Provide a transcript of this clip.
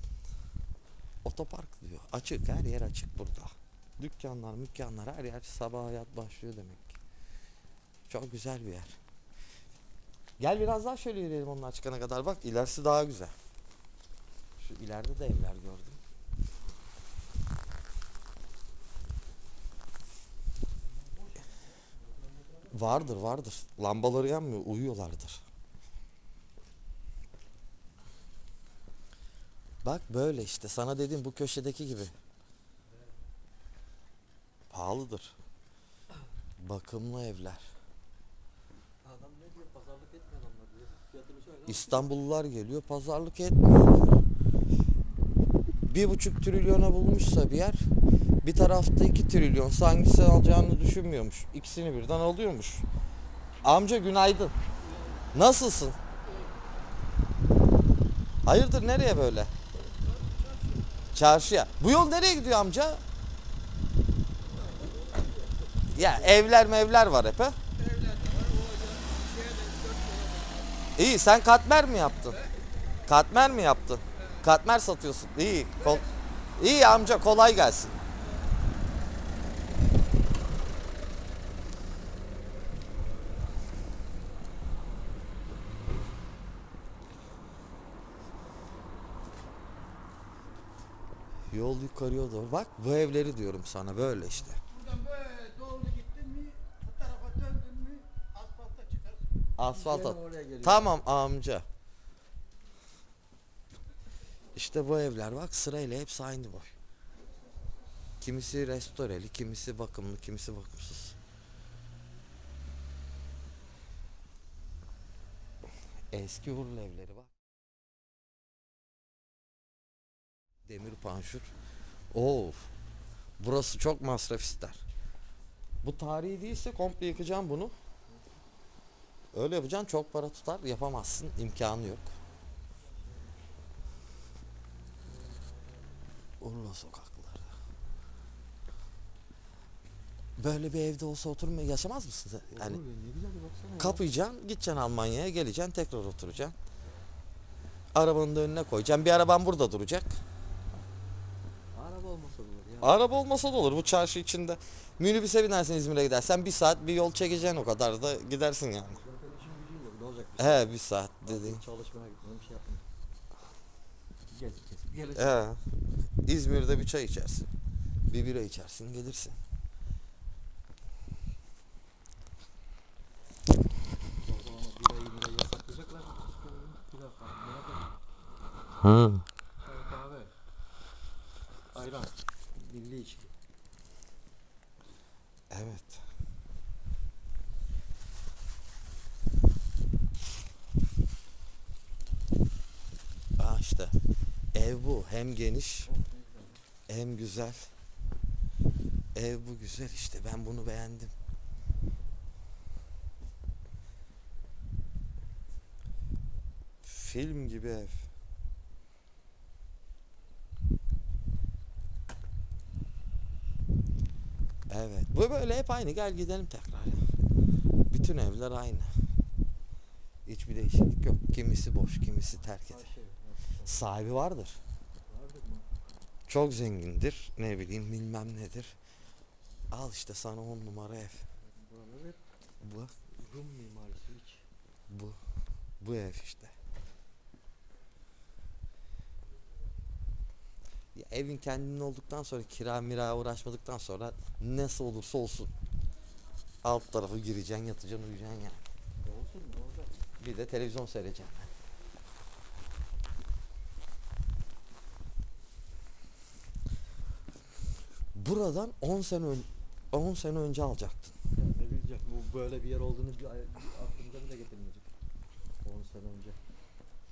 Otopark diyor. Açık her yer açık burada. Dükkanlar, mükkanlar her yer sabah hayat başlıyor demek ki. Çok güzel bir yer. Gel biraz daha şöyle yürüyelim onlar çıkana kadar. Bak ilerisi daha güzel. Şu ileride de evler gördüm. Vardır vardır. Lambaları yanmıyor. Uyuyorlardır. Bak böyle işte. Sana dediğim bu köşedeki gibi. Pahalıdır. Bakımlı evler. Adam ne diyor? Pazarlık etmiyor adamlar diyor. Fiyatını söyle. İstanbullular geliyor pazarlık etmiyorlar. Bir buçuk trilyona bulmuşsa bir yer bir tarafta iki trilyon hangisi alacağını düşünmüyormuş. İkisini birden alıyormuş. Amca günaydın. Nasılsın? Hayırdır nereye böyle? Çarşıya. Bu yol nereye gidiyor amca? Ya evler mevler var hep ha? İyi sen katmer mi yaptın? Katmer mi yaptın? Katmer satıyorsun. İyi. Kol... İyi amca kolay gelsin. Yol yukarıya doğru. Bak bu evleri diyorum sana böyle işte. Asfalt at. Tamam amca. İşte bu evler bak sırayla hepsi aynı boy. Kimisi restoreli, kimisi bakımlı, kimisi bakımsız. Eski Urla evleri bak. Demir panjur. Of. Burası çok masraf ister. Bu tarihi değilse komple yıkacağım bunu. Öyle yapacaksın çok para tutar yapamazsın imkanı yok. Urla sokakları. Böyle bir evde olsa oturmaya yaşamaz mısın? Yani kapayacaksın gideceksin Almanya'ya geleceksin tekrar oturacaksın. Arabanın da önüne koyacaksın. Bir araban burada duracak. Araba olmasa da olur ya. Araba olmasa da olur bu çarşı içinde. Minibüse binersin İzmir'e gidersen bir saat bir yol çekeceksin o kadar da gidersin yani. Zaten işin gücün yok. Ne olacak? bir He bir saat şey? dediğin. Çalışmaya gitmem bir şey yapmam. Gezip gezip gelecek. He. İzmir'de bir çay içersin. Bir bira içersin gelirsin. Hı. Kahve. Ayran. Milli içki. Evet. Aa işte ev bu hem geniş hem güzel. Ev bu güzel işte ben bunu beğendim. Film gibi ev. Evet. Bu böyle hep aynı. Gel gidelim tekrar. Bütün evler aynı. Hiçbir değişiklik yok. Kimisi boş, kimisi terk edildi. Sahibi vardır. Çok zengindir. Ne bileyim bilmem nedir. Al işte sana on numara ev. Bu, Rum mimarisi hiç. bu, bu ev işte. Ya evin kendinin olduktan sonra kira mira uğraşmadıktan sonra nasıl olursa olsun. Alt tarafı gireceksin, yatacaksın, uyuyacaksın yani. Olsun orada. Bir de televizyon seyredeceksin. Buradan 10 sene ön 10 sene önce alacaktın. Ya ne bilecek bu böyle bir yer olduğunu bir, aklımıza bile getirmeyecek. 10 sene önce.